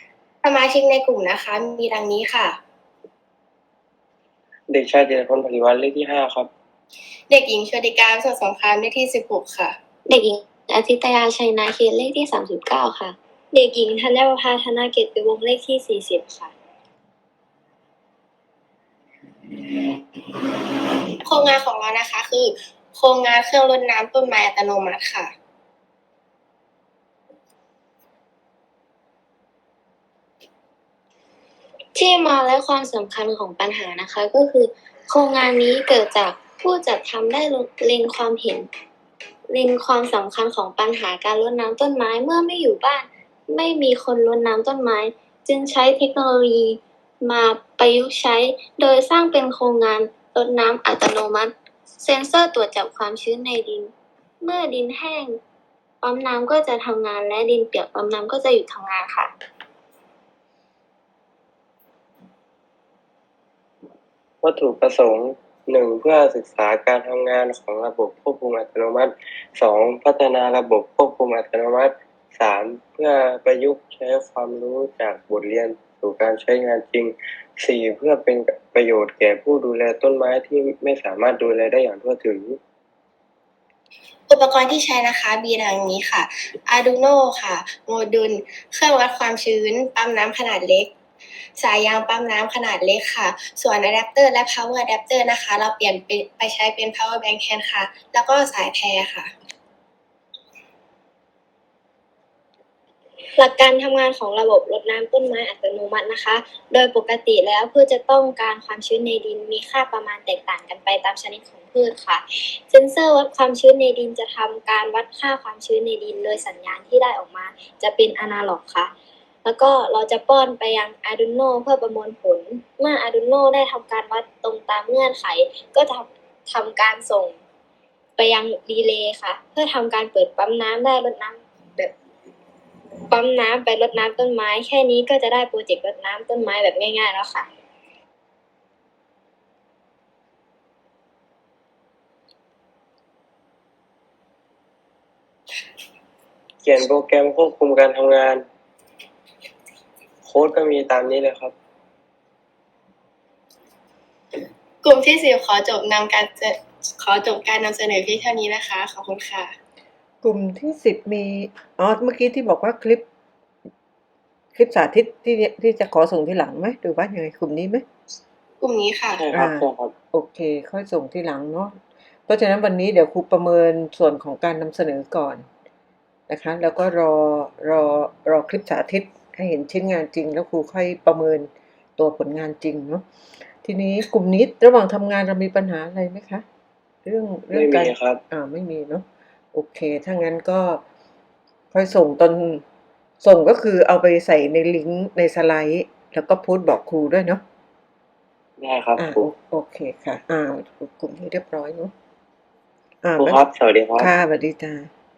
สมาชิกในกลุ่มนะคะ มีดังนี้ค่ะ เด็กชายเจริญพลปริวัติเลขที่ห้าครับ เด็กหญิงชวดิการส่วนสงครามเลขที่ 16 ค่ะ เด็กหญิงอาทิตยาชัยนาเขตเลขที่ 39 ค่ะ เด็กหญิงธัญประภาธนาเกตเป็นวงเลขที่ 40 ค่ะ โครงงานของเรานะคะ คือ โครงงานเครื่องรดน้ำต้นไม้อัตโนมัติค่ะ ที่มาและความสำคัญของปัญหานะคะ ก็คือ โครงงานนี้เกิดจากผู้จัดทำได้เล็งความเห็นเล็งความสำคัญของปัญหาการรดน้ำต้นไม้เมื่อไม่อยู่บ้าน ไม่มีคนรดน้ำต้นไม้ จึงใช้เทคโนโลยีมา ประยุกต์ใช้ โดยสร้างเป็นโครงงานรดน้ำอัตโนมัติ เซ็นเซอร์ตรวจจับความชื้นในดิน เมื่อดินแห้งปั๊มน้ำก็จะทำงานและดินเปียกปั๊มน้ำก็จะหยุดทำงานค่ะ วัตถุประสงค์หนึ่งเพื่อศึกษาการทำงานของระบบควบคุมอัตโนมัติสองพัฒนาระบบควบคุมอัตโนมัติสามเพื่อประยุกต์ใช้ความรู้จากบทเรียน สู่การใช้งานจริงสี่เพื่อเป็นประโยชน์แก่ผู้ดูแลต้นไม้ที่ไม่สามารถดูแลได้อย่างทั่วถึง อุปกรณ์ที่ใช้นะคะมีดังนี้ค่ะ Arduino ค่ะ โมดูล เครื่องวัดความชื้น ปั๊มน้ำขนาดเล็ก สายยางปั๊มน้ำขนาดเล็กค่ะ ส่วน Adapter และ Power Adapter นะคะ เราเปลี่ยนไปไปใช้เป็น Power Bank แทนค่ะ แล้วก็สายแพรค่ะ หลักการทำงานของระบบรดน้ำต้นไม้อัตโนมัตินะคะ โดยปกติแล้วพืชจะต้องการความชื้นในดินมีค่าประมาณแตกต่างกันไปตามชนิดของพืชค่ะ เซนเซอร์วัดความชื้นในดินจะทำการวัดค่าความชื้นในดิน โดยสัญญาณที่ได้ออกมาจะเป็นอนาล็อกค่ะ แล้วก็เราจะป้อนไปยัง Arduino เพื่อประมวลผล เมื่อ Arduino ได้ทำการวัดตรงตามเงื่อนไข ก็จะทำการส่งไปยังรีเลย์ค่ะ เพื่อทำการเปิดปั๊มน้ำได้รดน้ำแบบ ปั๊มน้ำไปรดน้ำต้นไม้ แค่นี้ก็จะได้โปรเจกต์รดน้ำต้นไม้แบบง่ายๆแล้วค่ะ เขียนโปรแกรมควบคุมการทำงาน โค้ดก็มีตามนี้เลยครับ กลุ่มที่10ขอจบนำการจะขอจบการนำเสนอเพียงเท่านี้นะคะ ขอบคุณค่ะ กลุ่มที่สิบมีอ๋อเมื่อกี้ที่บอกว่าคลิป คลิปสาธิตที่ที่จะขอส่งที่หลังไหมหรือว่ายังไงกลุ่มนี้ไหมกลุ่มนี้ค่ะใช่ครับอ่าใช่ครับโอเค ค่อยส่งที่หลังเนาะเพราะฉะนั้นวันนี้เดี๋ยวครูประเมินส่วนของการนำเสนอก่อนนะคะ แล้วก็รอรอรอคลิปสาธิตให้เห็นชิ้นงานจริง แล้วครูค่อยประเมินตัวผลงานจริงเนาะทีนี้กลุ่มนี้ระหว่างทำงานเรามีปัญหาอะไรไหมคะ เรื่องเรื่ไม่องการมีครับอ่าไม่มีเนาะ โอเค ถ้างั้นก็ค่อยส่งตอนส่งก็คือเอาไปใส่ในลิงก์ในสไลด์ แล้วก็โพูดบอกครูด้วยเนาะได้ครับอ่าครูโอโอเคค่ะอ่ากลุ่มนี้เรียบร้อยเนาะอ่าครูแล้วครับสวัสดีครับค่ะสวัสดีจ้า